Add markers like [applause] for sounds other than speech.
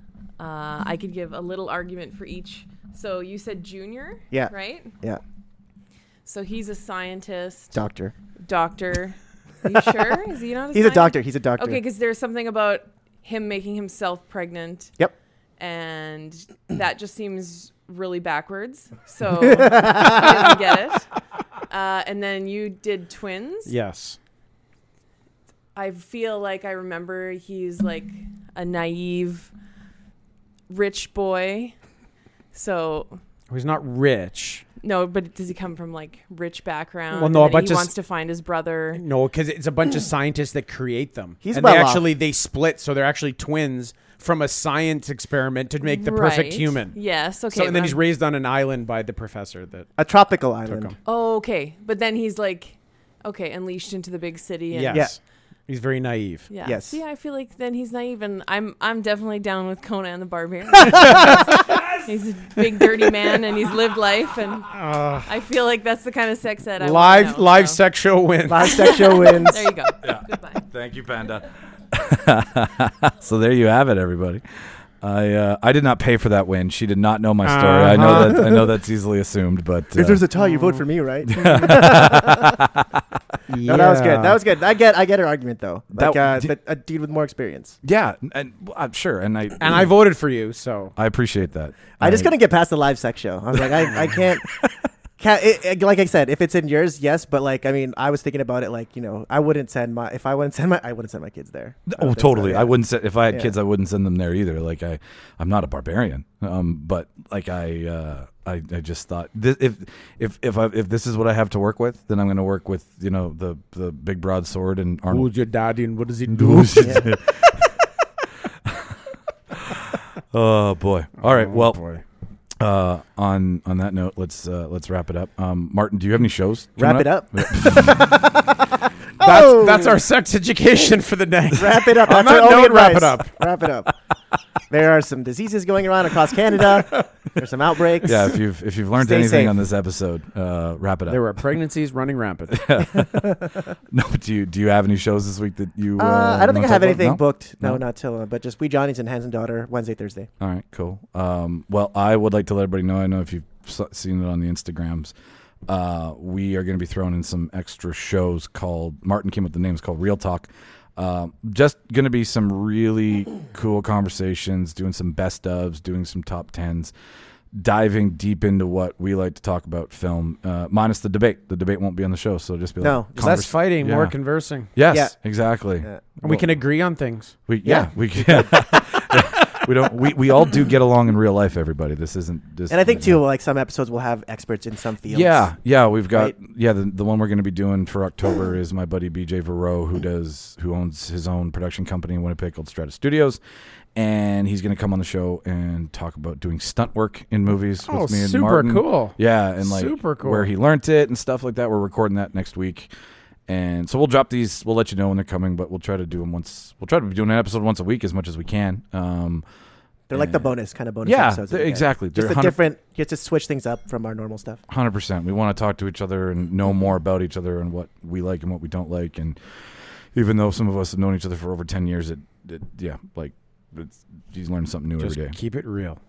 Uh, I could give a little argument for each. So you said Junior, Yeah. right? Yeah. So he's a scientist. Doctor. Doctor. [laughs] Are you sure? Is he not? A He's a scientist? doctor. He's a doctor. Okay, because there's something about him making himself pregnant. Yep. And that just seems really backwards. [laughs] So he doesn't get it. Uh, and then you did twins. Yes. I feel like I remember he's like a naive rich boy. So He's not rich. no, but does he come from like rich background? Well, no, and but then he just- wants to find his brother. No, because it's a bunch of scientists that create them. He's and well they off. actually they split, so they're actually twins from a science experiment to make the perfect Right. human. Yes, So- okay, and then but he's I'm- raised on an island by the professor that A tropical island. took him. Oh, okay. But then he's like, okay, unleashed into the big city. And Yes. He's very naive. Yeah. See, I feel like then he's naive, and I'm I'm definitely down with Conan [laughs] the Barbarian. [laughs] He's a big dirty man, and he's lived life, and Ah. I feel like that's the kind of sex that I wanna live know, live so. sex show wins. [laughs] there you go. Goodbye. Thank you, Panda. [laughs] so there you have it, everybody. I uh, I did not pay for that win. She did not know my story. I know Uh-huh. that I know that's easily assumed, but uh, If there's a tie, you vote for me, right? No, that was good. That was good. I get, I get her argument though. That- Like uh, di- that a dude with more experience. yeah, and well, I'm sure, and I And I voted for you, so I appreciate that. I just couldn't get past the live sex show. I was like, I, [laughs] I can't. Can't, it, it- like I said, if it's in yours, yes. But like, I mean, I was thinking about it. Like, you know, I wouldn't send my if I wouldn't send my I wouldn't send my kids there. Oh, think so, totally. yeah. I wouldn't send if I had Yeah. kids. I wouldn't send them there either. Like I, I'm not a barbarian. Um, but like I, uh, I, I just thought this, if if if I, if this is what I have to work with, then I'm going to work with you know the the big broadsword and Arnold. Who's your daddy and what does he do? Who's your daddy? [laughs] Oh boy! All right. Oh, well, boy. Uh, on on that note, let's uh, let's wrap it up. Um, Martin, do you have any shows? Wrap coming it up. That's, Oh! that's our sex education for the [laughs] night. Wrap it up. On That's that our only note, wrap it advice. up. [laughs] Wrap it up. There are some diseases going around across [laughs] Canada. There's some outbreaks. [laughs] Uh, yeah. If you've if you've learned Stay anything safe. on this episode, uh, wrap it up. There were pregnancies running rampant. [laughs] no, do you do you have any shows this week that you? Uh, Uh, I don't think wanna I have talk about? anything No? booked. No, not till uh, but just we Johnny's and Hands and Daughter Wednesday, Thursday. All right, cool. Um, well, I would like to let everybody know. I know if you've s- seen it on the Instagrams, uh, we are going to be throwing in some extra shows called Martin came up with the names called Real Talk. Um, just going to be some really cool conversations, doing some best ofs, doing some top tens, diving deep into what we like to talk about film, uh, minus the debate. The debate won't be on the show, so just be No, like less fighting, more conversing. Yes, Yeah. exactly. Yeah. And we can agree on things. We Yeah. yeah, we [laughs] can. we don't. We, we all do get along in real life. Everybody, this isn't. This, And I think too, like some episodes will have experts in some fields. Yeah, yeah, we've got Right? yeah. The, the one we're going to be doing for October is my buddy BJ Verreau, who does who owns his own production company in Winnipeg called Strata Studios, and he's going to come on the show and talk about doing stunt work in movies Oh, with me and super Martin. cool. Yeah, and like Super cool. where he learned it and stuff like that. We're recording that next week. And so we'll drop these. We'll let you know when they're coming, but we'll try to do them once. We'll try to be doing an episode once a week as much as we can. Um, They're like the and- bonus kind of bonus Yeah, episodes. that they're- we get. exactly. They're Just a 100 different just to switch things up from our normal stuff. Hundred percent. We want to talk to each other and know more about each other and what we like and what we don't like. And even though some of us have known each other for over ten years, it, it yeah, like it's, you learn something new Just every day. keep it real.